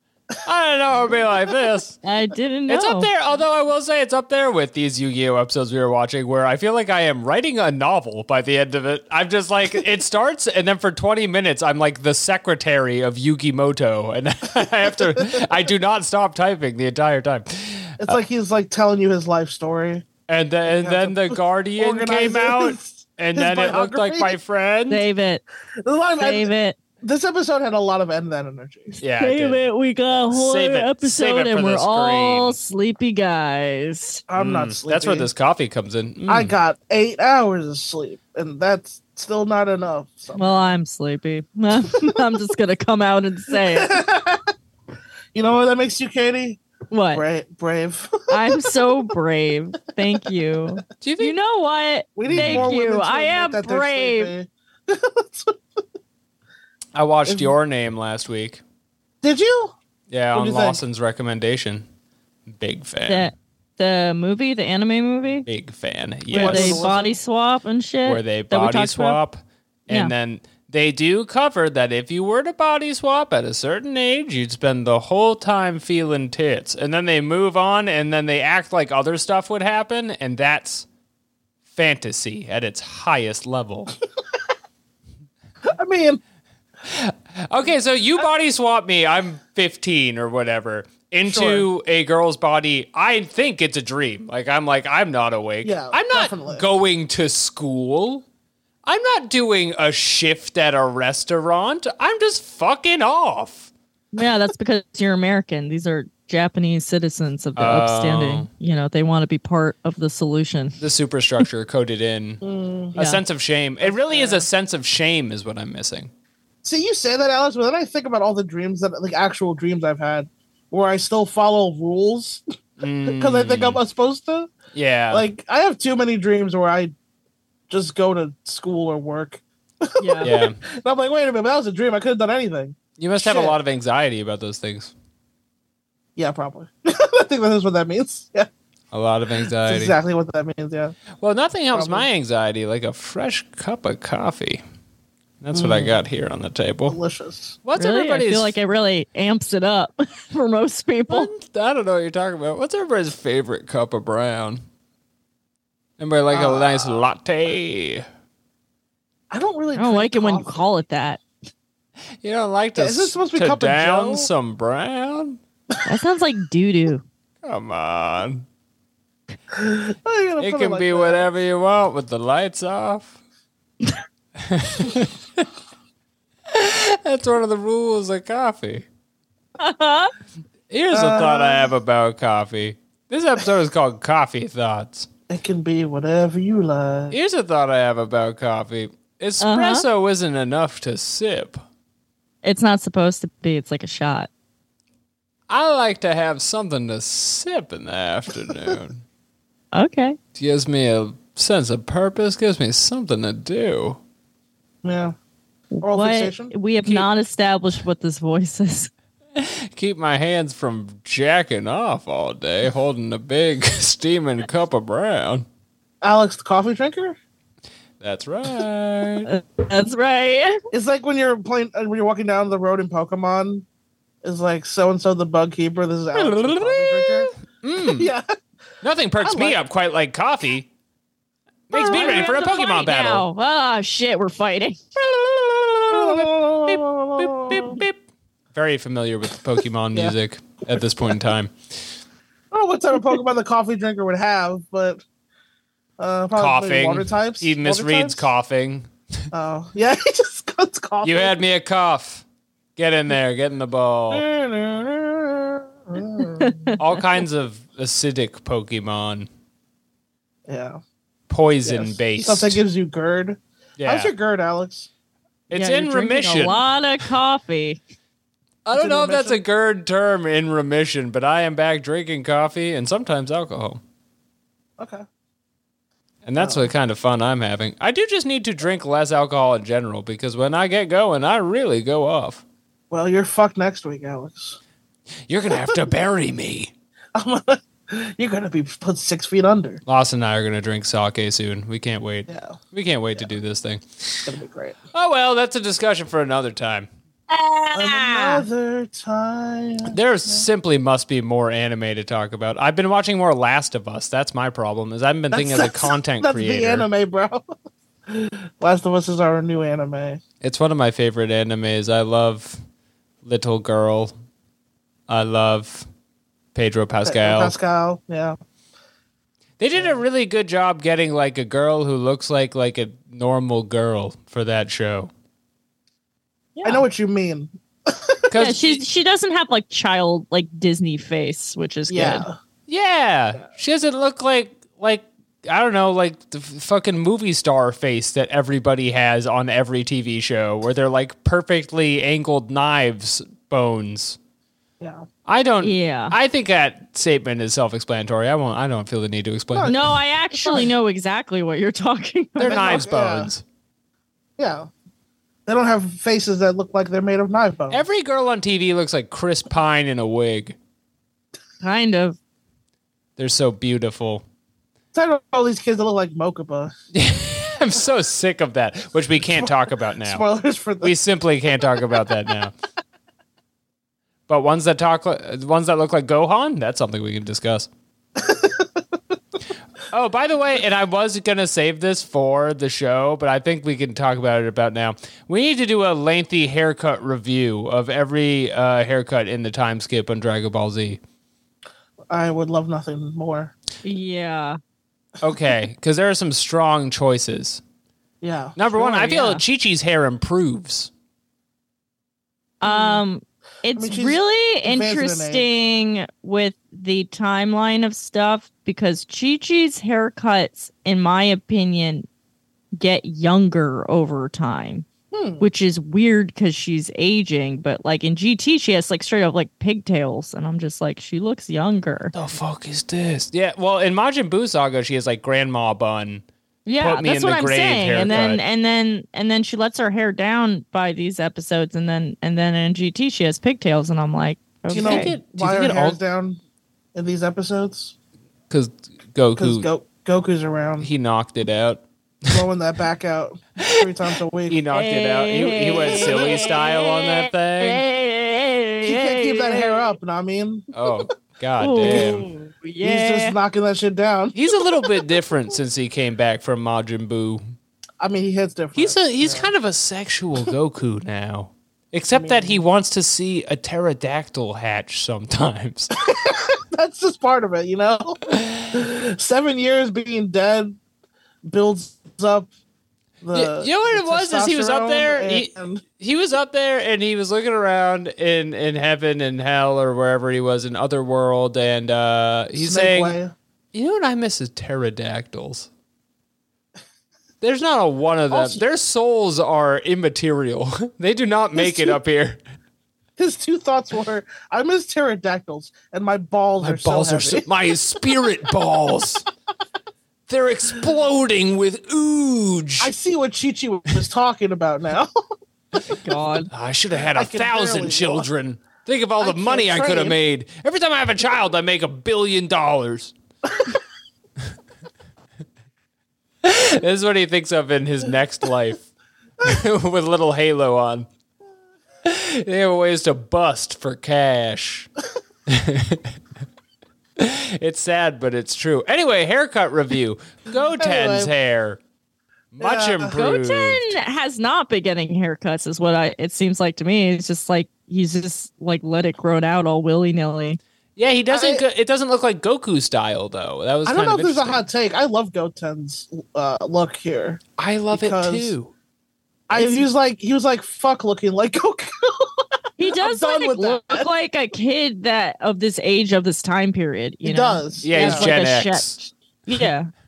I didn't know it'd be like this. I didn't know. It's up there, although I will say it's up there with these Yu Gi Oh episodes we were watching, where I feel like I am writing a novel by the end of it. I'm just like, it starts, and then for 20 minutes, I'm like the secretary of Yukimoto, and I have to, I do not stop typing the entire time. It's like he's like telling you his life story. And then, and then the Guardian Organize came out, his- and his then it looked like biography. my friend. Save it. There's a lot of- Save it. this episode had a lot of end that energy. yeah, I Save did. it. We got a whole Save it. Save it episode for and we're the all screen. sleepy guys. I'm not Mm, sleepy. That's where this coffee comes in. Mm. I got eight hours of sleep, and that's still not enough. So- Well, I'm sleepy. I'm just gonna come out and say it. you know what that makes you, Katie? What? Bra- brave. I'm so brave. Thank you. Do you think You know what? we need Thank more you. women to I admit am that they're brave. sleepy. I watched Your Name last week? Did you? Yeah, What'd on you think? Lawson's recommendation. Big The fan. the movie, the anime movie, Big fan. where Yes. they Yes. body swap and shit. where they that we body talked about? swap. And Yeah. then they do cover that if you were to body swap at a certain age, you'd spend the whole time feeling tits. And then they move on and then they act like other stuff would happen. And that's fantasy at its highest level. I mean, okay, so you Uh, body swap me, I'm 15 or whatever, into Sure. a girl's body. I think it's a dream. Like, I'm like, I'm not awake. Yeah, I'm not definitely. going to school. I'm not doing a shift at a restaurant. I'm just fucking off. Yeah, that's because you're American. These are Japanese citizens of the Oh. upstanding. You know, they want to be part of the solution. The superstructure coded in Mm, yeah. a sense of shame. It really is a sense of shame, is what I'm missing. see, you say that, Alex, but then I think about all the dreams that, like, actual dreams I've had, where I still follow rules because I think I'm supposed to. Mm. Yeah. Like, I have too many dreams where I just go to school or work. Yeah. yeah. And I'm like, wait a minute, that was a dream. I could have done anything. You must have a Shit. lot of anxiety about those things. Yeah, probably. I think that is what that means. Yeah, A lot of that's anxiety. exactly what that means. Yeah. Well, nothing helps Probably. my anxiety like a fresh cup of coffee. That's what I got here on the table. Delicious. What's Really? I everybody's? feel like it really amps it up for most people. I don't know what you're talking about. What's everybody's favorite cup of brown? Anybody like a nice latte? I don't really. I don't like it when you coffee. call it that. You don't like to, Yeah, is this supposed to be to cup of down Joe? some brown? That sounds like doo doo. Come on, Why are you gonna it put can like be that? whatever you want with the lights off. That's one of the rules of coffee. Uh-huh. Uh, Here's a thought I have about coffee. This episode is called Coffee Thoughts. It can be whatever you like. Here's a thought I have about coffee. Espresso isn't enough to sip. It's not supposed to be. It's like a shot. I like to have something to sip in the afternoon. Okay. gives me a sense of purpose, gives me something to do. Yeah. Oral What? fixation. We have not established what this voice is. Keep my hands from jacking off all day holding a big steaming cup of brown. Alex, the coffee drinker. That's right. That's right. It's like when you're playing uh, when you're walking down the road in Pokemon. It's like so and so the bug keeper. This is Alex, the coffee Mm. drinker. yeah. Nothing perks I me like- up quite like coffee. Makes me Why do ready we for a have to Pokemon fight battle. now? Ah, shit, we're fighting. Beep, beep, beep, beep. Very familiar with Pokemon Yeah. music at this point in time. I don't know what type of Pokemon the coffee drinker would have, but uh, probably coughing. water types. He Water misreads types? coughing. Oh, yeah, he just goes coughing. You had me a cough. Get in there. Get in the ball. All kinds of acidic Pokemon. yeah. Poison based. Stuff that gives you GERD. yeah. How's your GERD, Alex? it's Yeah, in you're drinking remission. A lot of coffee. I don't in know if that's a remission? GERD term in remission, but I am back drinking coffee and sometimes alcohol. Okay. And that's Oh. the kind of fun I'm having. I do just need to drink less alcohol in general because when I get going, I really go off. Well, you're fucked next week, Alex. You're going to have to bury me. You're gonna be put six feet under. Loss and I are going to drink sake soon. We can't wait. Yeah, We can't wait to do this thing. it's gonna be great. Oh, well, that's a discussion for another time. Another time. There simply must be more anime to talk about. I've been watching more Last of Us. That's my problem. Is I've been thinking as a content that's creator. the anime, bro. Last of Us is our new anime. It's one of my favorite animes. I love Little Girl. I love Pedro Pascal. Pascal, yeah. They did a really good job getting like a girl who looks like like a normal girl for that show. I know what you mean. 'Cause- Yeah, she she doesn't have like child like Disney face, which is Yeah. good. yeah, she doesn't look like like I don't know like the f- fucking movie star face that everybody has on every TV show where they're like perfectly angled knives bones. Yeah. I don't. Yeah. I think that statement is self-explanatory. I won't. I don't feel the need to explain. it. No, I actually know exactly what you're talking about. they're knives yeah. bones. Yeah. They don't have faces that look like they're made of knife bones. Every girl on TV looks like Chris Pine in a wig. Kind of. They're so beautiful. Except for all these kids that look like Mokuba. I'm so sick of that, which we can't talk about now. Spoilers for the We simply can't talk about that now. But ones that talk, li- uh, ones that look like Gohan, that's something we can discuss. oh, by the way, and I was gonna save this for the show, but I think we can talk about it about now. We need to do a lengthy haircut review of every uh, haircut in the time skip on Dragon Ball Z. I would love nothing more. Yeah. Okay, because there are some strong choices. Yeah. Number one, I feel yeah. Chi Chi's hair improves. Um it's mean, she's really advanced in age. interesting with the timeline of stuff because Chi Chi's haircuts, in my opinion, get younger over time. Hmm. Which is weird because she's aging, but like in GT, she has like straight up like pigtails, and I'm just like, she looks younger. the fuck is this? Yeah, well, in Majin Buu Saga, she has like grandma bun. Yeah, Put me that's in what the I'm grave saying. And then haircut. and then and then she lets her hair down by these episodes and then and then in GT she has pigtails and I'm like, okay. Do you know think it- do you why think her it all- hair's down in these episodes? Because Because Goku, Go- Goku's around, he knocked it out. blowing that back out three times a week. He knocked it out. He, he went silly style on that thing. He can't keep that hair up, and I mean, Oh, god Ooh, damn. yeah. he's just knocking that shit down. He's a little bit different since he came back from Majin Buu. I mean, he hits different. He's a he's kind of a sexual Goku now. Except that he wants to see a pterodactyl hatch sometimes. That's just part of it, you know. Seven years being dead builds up. The Y- you know what it was is he was up testosterone there, he- and- he was up there and he was looking around in in heaven and hell or wherever he was in other world and uh he's Snake saying way. you know what i miss is pterodactyls there's not a one of them Also- their souls are immaterial they do not make it up here his two thoughts were, "I miss pterodactyls, and my balls my are balls so are so, heavy." my spirit balls they're exploding with ooge I see what Chi Chi was talking about now. God. I should have had a I can barely thousand walk. children. Think of all the can't money I could have train. made. Every time I have a child, I make a billion dollars. this is what he thinks of in his next life with little halo on. They have ways to bust for cash. it's sad, but it's true. Anyway, haircut review. Go Ten's Anyway. hair. Much Yeah. improved. Goten has not been getting haircuts, is what I it seems like to me. It's just like he's just like let it grow out all willy nilly. Yeah, he doesn't. I- go, it doesn't look like Goku style though. That was. I don't kind know of if there's a interesting. hot take. I love Goten's uh, look here. I love because- it too. I he was like he was like fuck looking like Goku. He does done like, with look that. like a kid that of this age of this time period. You he know? does. Yeah, he's That's Gen a X. shit. Yeah.